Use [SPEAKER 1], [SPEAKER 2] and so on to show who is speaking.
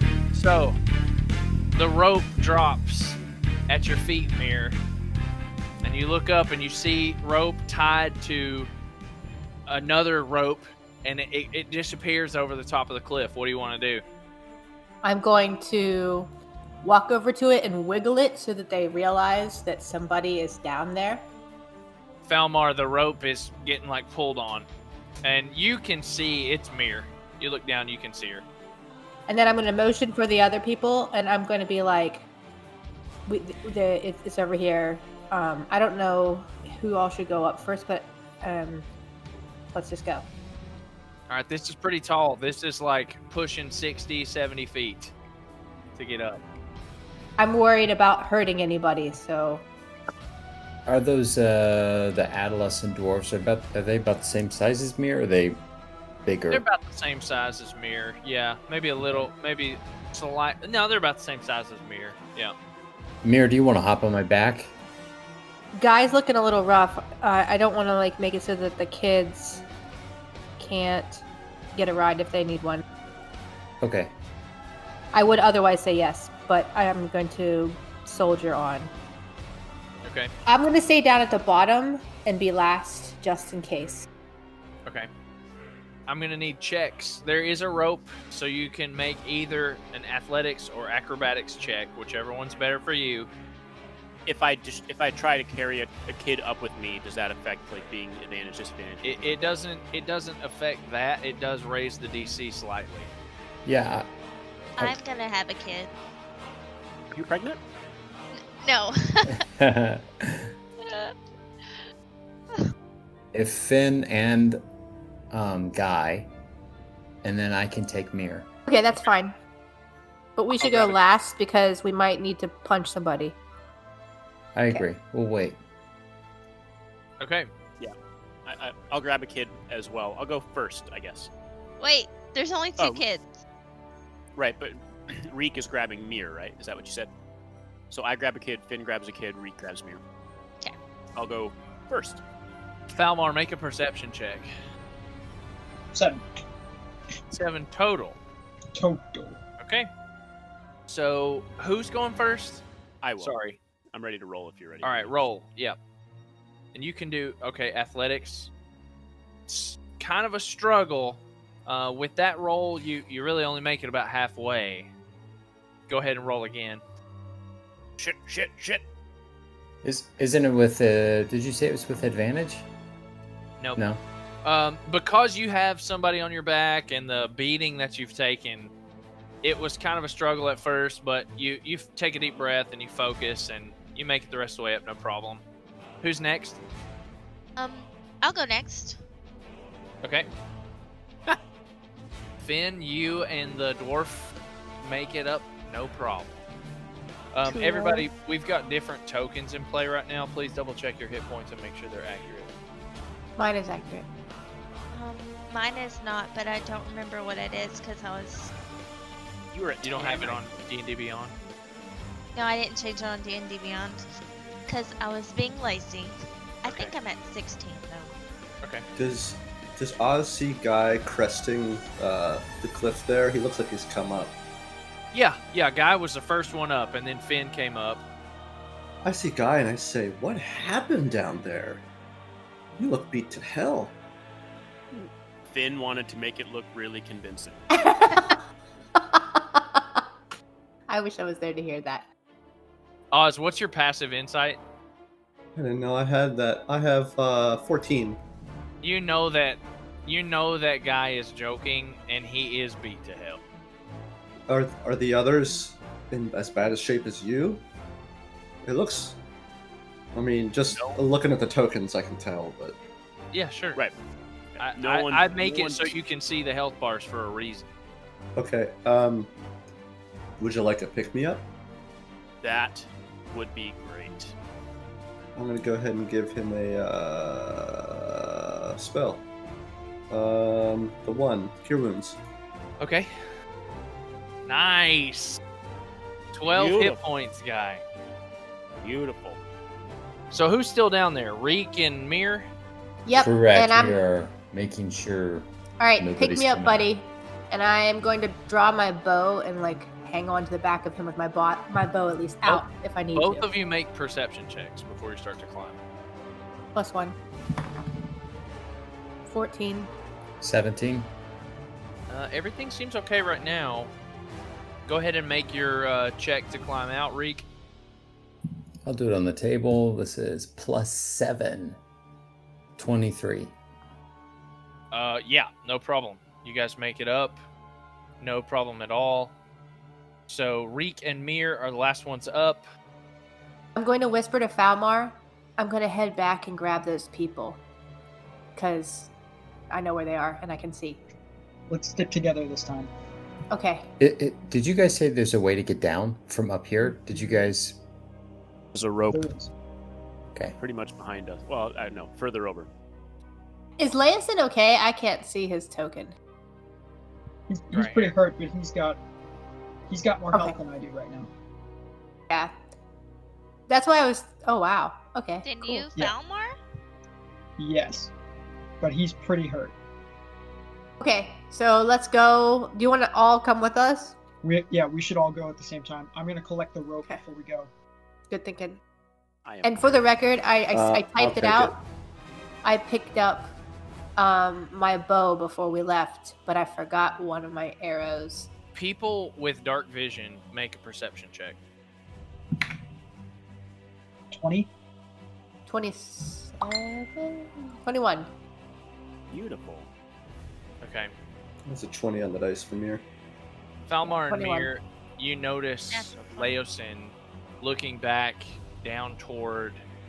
[SPEAKER 1] So, the rope drops at your feet, Mirror, and you look up and you see rope tied to another rope, and it, it, it disappears over the top of the cliff. What do you want to do?
[SPEAKER 2] I'm going to walk over to it and wiggle it so that they realize that somebody is down there.
[SPEAKER 1] Falmar, the rope is getting like pulled on, and you can see it's Mirror. You look down, you can see her.
[SPEAKER 2] And then I'm going to motion for the other people and I'm going to be like, we, the, it, it's over here. Um, I don't know who all should go up first, but um, let's just go.
[SPEAKER 1] All right, this is pretty tall. This is like pushing 60, 70 feet to get up.
[SPEAKER 2] I'm worried about hurting anybody, so
[SPEAKER 3] Are those uh, the adolescent dwarfs? Are, about, are they about the same size as me, or are they bigger?
[SPEAKER 1] They're about the same size as Mirror. Yeah, maybe a little, maybe slight. No, they're about the same size as Mirror. Yeah.
[SPEAKER 3] Mirror, do you want to hop on my back?
[SPEAKER 2] guy's looking a little rough. Uh, I don't want to like make it so that the kids can't get a ride if they need one.
[SPEAKER 3] Okay.
[SPEAKER 2] I would otherwise say yes, but I am going to soldier on.
[SPEAKER 1] Okay.
[SPEAKER 2] I'm going to stay down at the bottom and be last just in case.
[SPEAKER 1] Okay. I'm gonna need checks. There is a rope, so you can make either an athletics or acrobatics check, whichever one's better for you.
[SPEAKER 4] If I just if I try to carry a, a kid up with me, does that affect like being advantage disadvantage?
[SPEAKER 1] It, it doesn't it doesn't affect that. It does raise the DC slightly.
[SPEAKER 3] Yeah.
[SPEAKER 5] I'm gonna have a kid.
[SPEAKER 4] you pregnant?
[SPEAKER 5] No.
[SPEAKER 3] if Finn and um, Guy, and then I can take Mirror.
[SPEAKER 2] Okay, that's fine. But we should go last because we might need to punch somebody.
[SPEAKER 3] I agree. We'll wait.
[SPEAKER 1] Okay.
[SPEAKER 4] I, I, I'll grab a kid as well. I'll go first, I guess.
[SPEAKER 5] Wait, there's only two
[SPEAKER 4] Oh.
[SPEAKER 5] kids.
[SPEAKER 4] Right, but Reek is grabbing Mir, right? Is that what you said? So I grab a kid, Finn grabs a kid, Reek grabs Mir.
[SPEAKER 5] 'Kay.
[SPEAKER 4] I'll go first.
[SPEAKER 1] Falmar, make a perception check.
[SPEAKER 6] Seven
[SPEAKER 1] Seven total.
[SPEAKER 6] total.
[SPEAKER 1] Okay. So who's going first?
[SPEAKER 4] I will.
[SPEAKER 1] Sorry.
[SPEAKER 4] I'm ready to roll if you're ready.
[SPEAKER 1] All right, roll. Yep. And you can do okay. Athletics. It's kind of a struggle. Uh, with that roll, you you really only make it about halfway. Go ahead and roll again.
[SPEAKER 4] Shit, shit, shit.
[SPEAKER 3] Is isn't it with? Uh, did you say it was with advantage?
[SPEAKER 1] Nope.
[SPEAKER 3] No.
[SPEAKER 1] Um, because you have somebody on your back and the beating that you've taken, it was kind of a struggle at first, but you you f- take a deep breath and you focus and you make it the rest of the way up, no problem. Who's next?
[SPEAKER 5] Um, I'll go next.
[SPEAKER 1] Okay. Finn, you and the dwarf make it up, no problem. Um,
[SPEAKER 2] Cool.
[SPEAKER 1] everybody, we've got different tokens in play right now. Please double check your hit points and make sure they're accurate.
[SPEAKER 2] Mine is accurate.
[SPEAKER 5] Um, mine is not, but I don't remember what it is because I was.
[SPEAKER 4] You were at
[SPEAKER 1] You don't
[SPEAKER 4] 10,
[SPEAKER 1] have it
[SPEAKER 4] right?
[SPEAKER 1] on D and D Beyond.
[SPEAKER 5] No, I didn't change it on D and D Beyond because I was being lazy. I
[SPEAKER 1] Okay.
[SPEAKER 5] think I'm at 16 though.
[SPEAKER 7] Does does Oz see Guy cresting uh, the cliff there? He looks like he's come up.
[SPEAKER 1] Yeah, yeah. Guy was the first one up, and then Finn came up.
[SPEAKER 7] I see Guy and I say, What happened down there? You look beat to hell.
[SPEAKER 4] Finn wanted to make it look really convincing.
[SPEAKER 2] I wish I was there to hear that.
[SPEAKER 1] Oz, what's your passive insight?
[SPEAKER 7] I didn't know I had that. I have uh, 14.
[SPEAKER 1] You know that you know that guy is joking and he is beat to hell.
[SPEAKER 7] Are, are the others in as bad a shape as you? It looks. I mean, just looking at the tokens, I can tell, but.
[SPEAKER 1] Yeah, sure.
[SPEAKER 4] Right.
[SPEAKER 1] I,
[SPEAKER 4] No
[SPEAKER 1] I,
[SPEAKER 4] one-
[SPEAKER 1] I make
[SPEAKER 4] no
[SPEAKER 1] it so
[SPEAKER 4] one-
[SPEAKER 1] you can see the health bars for a reason.
[SPEAKER 7] Okay. Um, would you like to pick me up?
[SPEAKER 4] That would be great.
[SPEAKER 7] I'm gonna go ahead and give him a uh, spell. Um, the one cure wounds.
[SPEAKER 1] Okay. Nice. 12 hit
[SPEAKER 4] Beautiful.
[SPEAKER 1] points, guy.
[SPEAKER 4] Beautiful.
[SPEAKER 1] So who's still down there? Reek and Mir?
[SPEAKER 2] Yep.
[SPEAKER 3] Correct.
[SPEAKER 2] And I'm
[SPEAKER 3] We are making sure.
[SPEAKER 2] all right. pick
[SPEAKER 3] Nobody's
[SPEAKER 2] me up,
[SPEAKER 3] coming
[SPEAKER 2] buddy. and I am going to draw my bow and like hang on to the back of him with my bo- my bow at least out if I need
[SPEAKER 1] Both
[SPEAKER 2] to.
[SPEAKER 1] of you make perception checks before you start to climb.
[SPEAKER 2] Plus one. 14.
[SPEAKER 3] 17.
[SPEAKER 1] Uh, everything seems okay right now. Go ahead and make your uh, check to climb out, Reek.
[SPEAKER 3] I'll do it on the table. This is plus seven. 23.
[SPEAKER 1] Uh, yeah, no problem. You guys make it up. No problem at all. So Reek and Mir are the last ones up.
[SPEAKER 2] I'm going to whisper to Falmar. I'm going to head back and grab those people because I know where they are and I can see.
[SPEAKER 6] Let's stick together this time.
[SPEAKER 2] Okay.
[SPEAKER 3] It, it, did you guys say there's a way to get down from up here? Did you guys?
[SPEAKER 4] There's a rope
[SPEAKER 6] There is.
[SPEAKER 3] Okay.
[SPEAKER 4] pretty much behind us. Well, I know, further over.
[SPEAKER 2] Is Lanson okay? I can't see his token.
[SPEAKER 6] He's, he's
[SPEAKER 1] Right.
[SPEAKER 6] pretty hurt, but he's got he's got more health
[SPEAKER 2] Okay.
[SPEAKER 6] than I do right now.
[SPEAKER 2] Yeah. That's why I was. Oh, wow. Okay.
[SPEAKER 5] Did
[SPEAKER 2] cool.
[SPEAKER 5] you,
[SPEAKER 6] Yeah.
[SPEAKER 5] Falmar?
[SPEAKER 6] Yes, but he's pretty hurt.
[SPEAKER 2] Okay. So let's go. Do you want to all come with us?
[SPEAKER 6] We yeah, we should all go at the same time. I'm gonna collect the rope
[SPEAKER 2] Okay.
[SPEAKER 6] before we go.
[SPEAKER 2] Good thinking.
[SPEAKER 4] I am.
[SPEAKER 2] And for the record, I, I,
[SPEAKER 7] Uh,
[SPEAKER 2] I
[SPEAKER 7] I'll
[SPEAKER 2] typed
[SPEAKER 7] take
[SPEAKER 2] it out. I picked up um, my bow before we left, but I forgot one of my arrows.
[SPEAKER 1] People with dark vision make a perception check.
[SPEAKER 6] Twenty.
[SPEAKER 2] 27? 21.
[SPEAKER 4] beautiful.
[SPEAKER 1] Okay.
[SPEAKER 7] That's a 20 on the dice from here.
[SPEAKER 1] Falmar and
[SPEAKER 2] 21.
[SPEAKER 1] Mir, you notice
[SPEAKER 5] That's okay.
[SPEAKER 1] Leosin looking back down toward